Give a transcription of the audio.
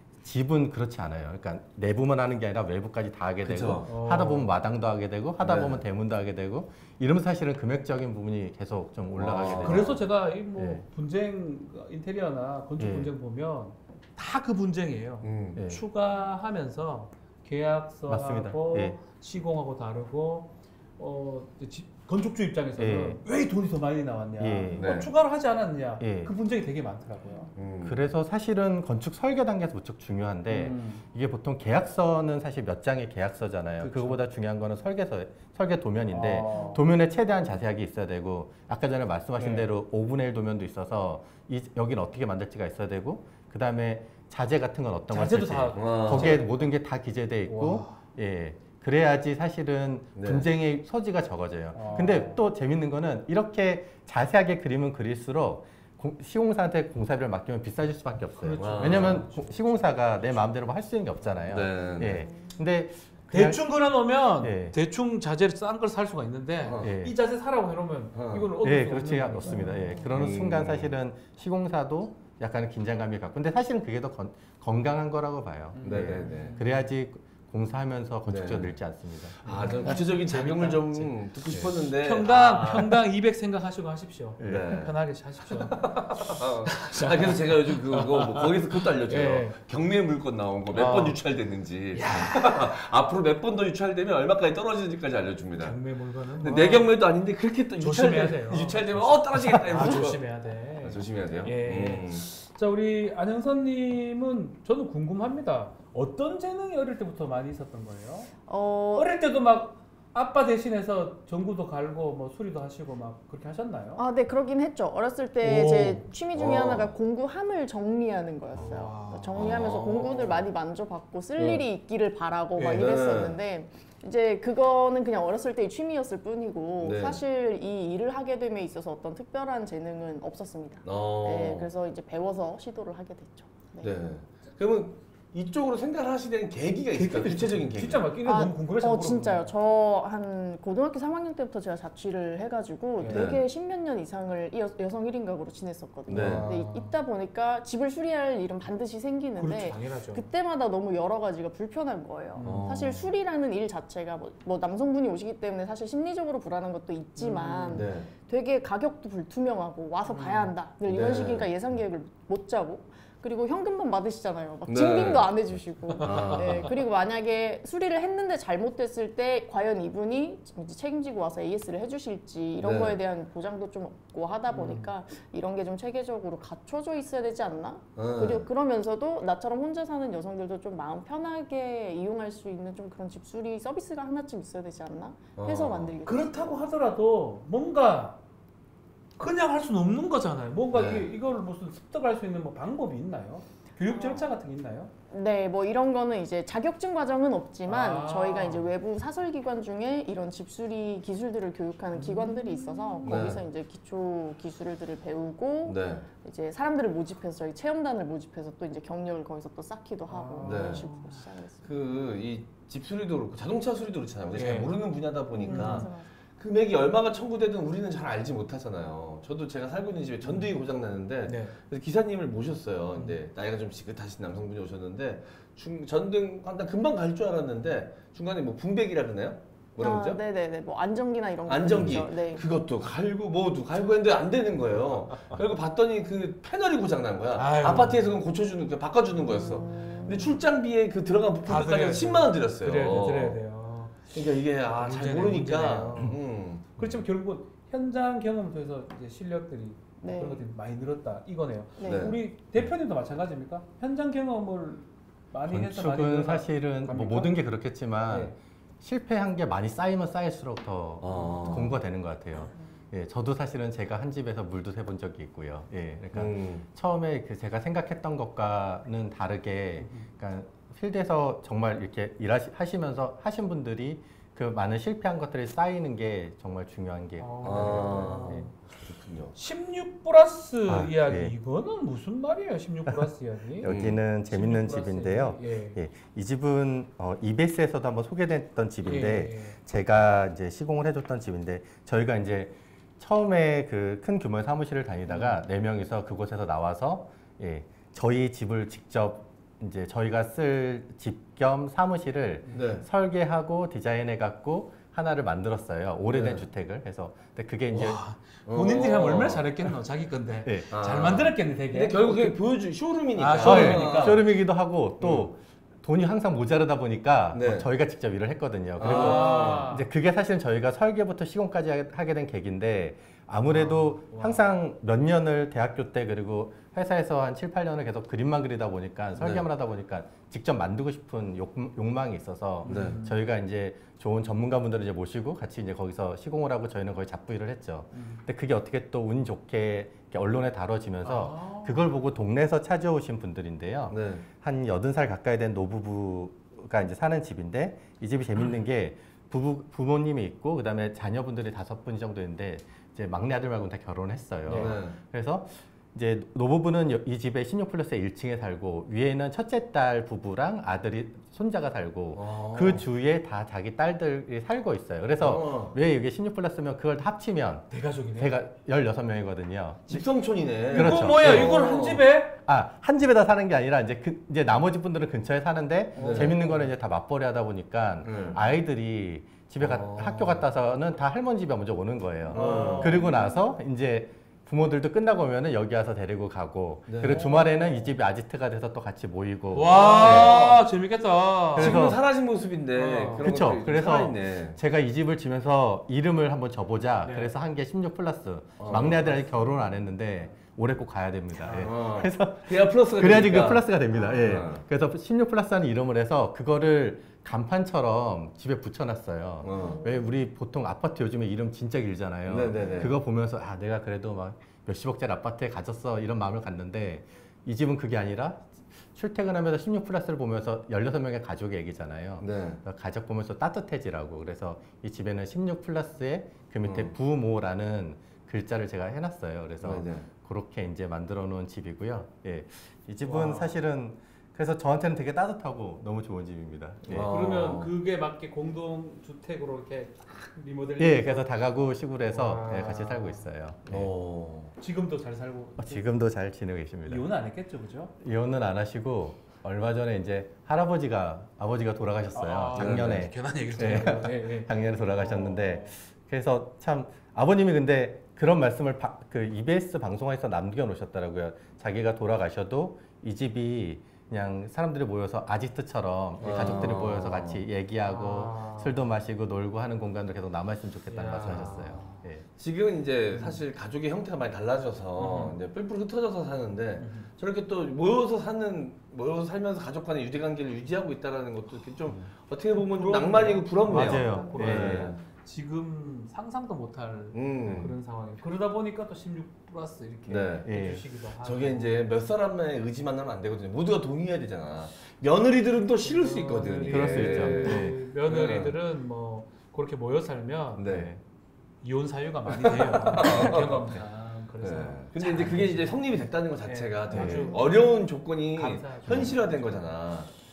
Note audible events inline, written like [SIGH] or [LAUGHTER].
집은 그렇지 않아요. 그러니까 내부만 하는 게 아니라 외부까지 다 하게 그쵸. 되고 어. 하다 보면 마당도 하게 되고 하다 네. 보면 대문도 하게 되고 이러면 사실은 금액적인 부분이 계속 좀 올라가게 아. 돼요. 그래서 제가 이 뭐 예. 분쟁 인테리어나 건축 예. 분쟁 보면 다 그 분쟁이에요. 음. 예. 추가하면서 계약서하고 맞습니다. 예. 시공하고 다르고 어 집- 건축주 입장에서는 예. 왜이 돈이 더 많이 나왔냐, 예. 뭐 네. 추가로 하지 않았느냐, 예. 그 분쟁이 되게 많더라고요. 음. 그래서 사실은 건축 설계 단계에서 무척 중요한데 음. 이게 보통 계약서는 사실 몇 장의 계약서잖아요. 그쵸. 그거보다 중요한 거는 설계서, 설계 도면인데 아. 도면에 최대한 자세하게 있어야 되고 아까 전에 말씀하신 네. 대로 5분의 1 도면도 있어서 이, 여기는 어떻게 만들지가 있어야 되고 그 다음에 자재 같은 건 어떤 걸 자재도 다. 거기에 모든 게 다 기재돼 있고 와. 예 그래야지 사실은 네. 분쟁의 소지가 적어져요. 아. 근데 또 재밌는 거는 이렇게 자세하게 그림은 그릴수록 공- 시공사한테 공사비를 맡기면 비싸질 수밖에 없어요. 그렇죠. 왜냐면 고- 시공사가 내 마음대로 할 수 있는 게 없잖아요. 네. 예. 근데 그냥- 대충 그려놓으면 예. 대충 자재를 싼 걸 살 수가 있는데 어. 예. 이 자재 사라고 해놓으면 어. 이거는 얻을 예, 수 그렇지 없는 않습니다. 거니까요. 예, 그러는 음. 순간 사실은 시공사도 약간의 긴장감이 갖고, 근데 사실은 그게 더 건, 건강한 거라고 봐요. 네, 예. 네, 네. 그래야지 공사하면서 건축적으로 네. 늘지 않습니다. 아, 저 구체적인 작용을 좀 듣고 싶었는데. 평당 평당 200 생각하시고 하십시오. 네. 편하게 하십시오. 아, [LAUGHS] 아, 그래서 제가 요즘 그거 뭐 거기서 그것도 알려줘요. 예. 경매 물건 나온 거 몇 번 아. 유찰됐는지. [LAUGHS] 앞으로 몇 번 더 유찰되면 얼마까지 떨어지는지까지 알려줍니다. 경매 물건은 근데 뭐내 경매도 아닌데 그렇게 또 조심해야 돼요. 유찰되면 어 떨어지겠다 아, 이러면서. 조심해야 돼. 아, 조심해야 돼요. 예. 음. 자 우리 안영선님은 저는 궁금합니다. 어떤 재능이 어릴 때부터 많이 있었던 거예요? 어, 어릴 때도 막 아빠 대신해서 전구도 갈고 뭐 수리도 하시고 막 그렇게 하셨나요? 아, 네, 그러긴 했죠. 어렸을 때 오. 제 취미 중에 어. 하나가 공구함을 정리하는 거였어요. 와. 정리하면서 아. 공구들 많이 만져봤고 쓸 네. 일이 있기를 바라고 막 네. 이랬었는데 이제 그거는 그냥 어렸을 때의 취미였을 뿐이고 네. 사실 이 일을 하게 됨에 있어서 어떤 특별한 재능은 없었습니다. 어. 네, 그래서 이제 배워서 시도를 하게 됐죠. 네. 네. 그러면 이쪽으로 생각을 하시는 계기가 있을까요? 구체적인 계기. 진짜 막 이거 아, 너무 궁금해서 어 진짜요. 저 한 고등학교 3학년 때부터 제가 자취를 해가지고 네. 되게 십몇 년 이상을 이 여, 여성 1인 가구로 지냈었거든요. 네. 근데 이- 있다 보니까 집을 수리할 일은 반드시 그렇죠 생기는데 당연하죠. 그때마다 너무 여러 가지가 불편한 거예요. 어. 사실 수리라는 일 자체가 뭐, 뭐 남성분이 오시기 때문에 사실 심리적으로 불안한 것도 있지만 음, 네. 되게 가격도 불투명하고 와서 봐야 한다. 늘 이런 네. 식이니까 예상 계획을 못 짜고 그리고 현금만 받으시잖아요. 막 네. 증빙도 안 해주시고. 아. 네, 그리고 만약에 수리를 했는데 잘못됐을 때 과연 이분이 책임지고 와서 AS를 해주실지 이런 네. 거에 대한 보장도 좀 없고 하다 보니까 이런 게 좀 체계적으로 갖춰져 있어야 되지 않나? 어. 그리고 그러면서도 나처럼 혼자 사는 여성들도 좀 마음 편하게 이용할 수 있는 좀 그런 집수리 서비스가 하나쯤 있어야 되지 않나? 해서 어. 만들게 됐어요. 그렇다고 하더라도 뭔가 그냥 할 수는 없는 거잖아요. 뭔가 네. 이게 이걸 무슨 습득할 수 있는 뭐 방법이 있나요? 교육 어. 절차 같은 게 있나요? 네, 뭐 이런 거는 이제 자격증 과정은 없지만 아. 저희가 이제 외부 사설 기관 중에 이런 집수리 기술들을 교육하는 기관들이 있어서 네. 거기서 이제 기초 기술들을 배우고 네. 이제 사람들을 모집해서 저희 체험단을 모집해서 또 이제 경력을 거기서 또 쌓기도 하고 아. 네. 그런 식으로 시작했어요. 그이 집 수리도 그렇고 자동차 수리도 그렇잖아요. 예. 잘 모르는 분야다 보니까 맞아, 맞아. 그 금액이 얼마가 청구되든 우리는 잘 알지 못하잖아요. 저도 제가 살고 있는 집에 전등이 고장 났는데 네. 그래서 기사님을 모셨어요. 근데 나이가 좀 지긋하신 남성분이 오셨는데 중, 전등 한 금방 갈 줄 알았는데 중간에 뭐 붕백이라 그러나요? 뭐라 아, 그러죠? 네네네. 뭐 안전기나 이런 거. 안전기 있죠. 네. 그것도 갈고 뭐도 갈고 했는데 안 되는 거예요. 그리고 봤더니 그 패널이 고장 난 거야. 아유. 아파트에서 그건 고쳐주는 그 바꿔주는 거였어. 근데 출장비에 그 들어간 다 부품까지 드려야 10만 원 들였어요. 드려야 돼, 드려야 돼요. 그러니까 이게 아, 잘 모르니까. 음. 그렇지만 결국은 현장 경험을 통해서 이제 실력들이 네. 그런 것들이 많이 늘었다 이거네요. 네. 네. 우리 대표님도 마찬가지입니까? 현장 경험을 많이 해서 많이 사실은 뭐? 모든 게 그렇겠지만 네. 실패한 게 많이 쌓이면 쌓일수록 더 아. 공부가 되는 것 같아요. 예, 저도 사실은 제가 한 집에서 물도 세 본 적이 있고요. 예, 그러니까 음. 처음에 그 제가 생각했던 것과는 다르게, 그러니까 필드에서 정말 이렇게 일하시면서 하신 분들이 그 많은 실패한 것들이 쌓이는 게 정말 중요한 게. 아, 예. 그렇군요. 16 플러스 아, 이야기 예. 이거는 무슨 말이에요? 16 플러스 이야기. [LAUGHS] 여기는 재밌는 16 플러스 집인데요. 예. 예, 이 집은 어, EBS에서도 한번 소개됐던 집인데 예, 예. 제가 이제 시공을 해줬던 집인데 저희가 이제 처음에 그 큰 규모의 사무실을 다니다가 네 명이서 그곳에서 나와서 예, 저희 집을 직접 이제 저희가 쓸 집 겸 사무실을 네. 설계하고 디자인해 갖고 하나를 만들었어요. 오래된 네. 주택을. 그래서 근데 그게 이제 와, 본인들이 하면 어. 얼마나 잘했겠노 자기 건데 예. 아. 잘 만들었겠네 되게. 근데 결국 그게 보여주 쇼룸이니까. 아, 쇼룸이니까. 네, 쇼룸이기도 하고 또 돈이 항상 모자르다 보니까 네. 뭐 저희가 직접 일을 했거든요. 그리고 아. 이제 그게 사실은 저희가 설계부터 시공까지 하- 하게 된 계기인데 아무래도 와. 항상 몇 년을 대학교 때 그리고 회사에서 한 7, 8년을 계속 그림만 그리다 보니까 설계만 네. 하다 보니까 직접 만들고 싶은 욕, 욕망이 있어서 네. 저희가 이제 좋은 전문가분들을 이제 모시고 같이 이제 거기서 시공을 하고 저희는 거의 잡부 일을 했죠. 음. 근데 그게 어떻게 또 운 좋게 언론에 다뤄지면서 아. 그걸 보고 동네에서 찾아오신 분들인데요. 네. 한 여든 살 가까이 된 노부부가 이제 사는 집인데 이 집이 재밌는 게 부부 부모님이 있고 그다음에 자녀분들이 다섯 분 정도 있는데 이제 막내 아들 말고는 다 결혼했어요. 네. 그래서 이제 노부부는 여- 이 집에 16 플러스 1층에 살고 위에는 첫째 딸 부부랑 아들이 손자가 살고 아. 그 주위에 다 자기 딸들이 살고 있어요. 그래서 어. 왜 이게 16 플러스면 그걸 다 합치면 대가족이네. 제가 16명이거든요. 집성촌이네. 그렇죠. 이거 뭐야? 네. 이걸 한 집에? 아, 한 집에 다 사는 게 아니라 이제 그 이제 나머지 분들은 근처에 사는데 네. 재밌는 거는 이제 다 맞벌이 하다 보니까 네. 아이들이 집에 가, 어. 학교 갔다서는 다 할머니 집에 먼저 오는 거예요. 어. 그리고 나서 이제 부모들도 끝나고 오면은 여기 와서 데리고 가고 네. 그리고 주말에는 이 집이 아지트가 돼서 또 같이 모이고 와 재밌겠다. 그래서- 지금은 사라진 모습인데 어. 좀 그래서 살아있네. 제가 이 집을 지면서 이름을 한번 줘보자. 네. 그래서 한 게 16 플러스. 어. 막내 아들 아직 결혼 안 했는데 올해 꼭 가야 됩니다. 예. 어. 그래서 그래야 플러스가 그래야지 되니까. 그 플러스가 됩니다. 예. 어. 그래서 16 플러스라는 이름을 해서 그거를 간판처럼 집에 붙여놨어요. 어. 왜 우리 보통 아파트 요즘에 이름 진짜 길잖아요. 네네네. 그거 보면서 아 내가 그래도 막 몇십억짜리 아파트에 가졌어 이런 마음을 갖는데 이 집은 그게 아니라 출퇴근하면서 16 플러스를 보면서 16명의 가족의 얘기잖아요. 네. 가족 보면서 따뜻해지라고 그래서 이 집에는 16 플러스에 그 밑에 어. 부모라는 글자를 제가 해놨어요. 그래서 네, 네. 그렇게 이제 만들어 놓은 집이고요. 예. 이 집은 와. 사실은 그래서 저한테는 되게 따뜻하고 너무 좋은 집입니다. 예. 와. 그러면 그게 맞게 공동 주택으로 이렇게 리모델링. 예, 그래서 다가구 시골에서 와. 예, 같이 살고 있어요. 예. 어. 지금도 잘 살고. 어, 지금도 잘 지내고 계십니다. 이혼 안 했겠죠, 그죠? 이혼은 안 하시고 얼마 전에 이제 할아버지가 아버지가 돌아가셨어요. 아, 작년에 네, 괜한 얘기를 예. 좀. 예, 예. 작년에 돌아가셨는데 그래서 참 아버님이 근데 그런 말씀을 바- 그 EBS 방송에서 남겨놓으셨더라고요. 자기가 돌아가셔도 이 집이 그냥 사람들이 모여서 아지트처럼 아. 가족들이 모여서 같이 얘기하고 아. 술도 마시고 놀고 하는 공간으로 계속 남아있으면 좋겠다는. 말씀하셨어요. 예. 지금은 이제 사실 가족의 형태가 많이 달라져서 음. 이제 뿔뿔 흩어져서 사는데 음. 저렇게 또 모여서 사는 모여서 살면서 가족 간의 유대 관계를 유지하고 있다라는 것도 좀 어떻게 보면 좀 낭만이고 부럽네요. 맞아요. 그러네. 예. 지금 상상도 못할 음. 그런 상황이에요. 그러다 보니까 또 16 플러스 이렇게 네. 예. 해주시기도 하고. 저게 이제 몇 사람의 의지만으로는 안 되거든요. 모두가 동의해야 되잖아. 며느리들은 또 싫을 수 있거든. 이게. 그럴 수 있죠. 그 네. 며느리들은 뭐 그렇게 모여 살면 네. 이혼 사유가 많이 돼요. [LAUGHS] 경험상. 그래서 네. 근데 이제 그게 이제 성립이 됐다는 것 자체가 네. 되게 어려운 조건이 감사하죠. 현실화된 거잖아.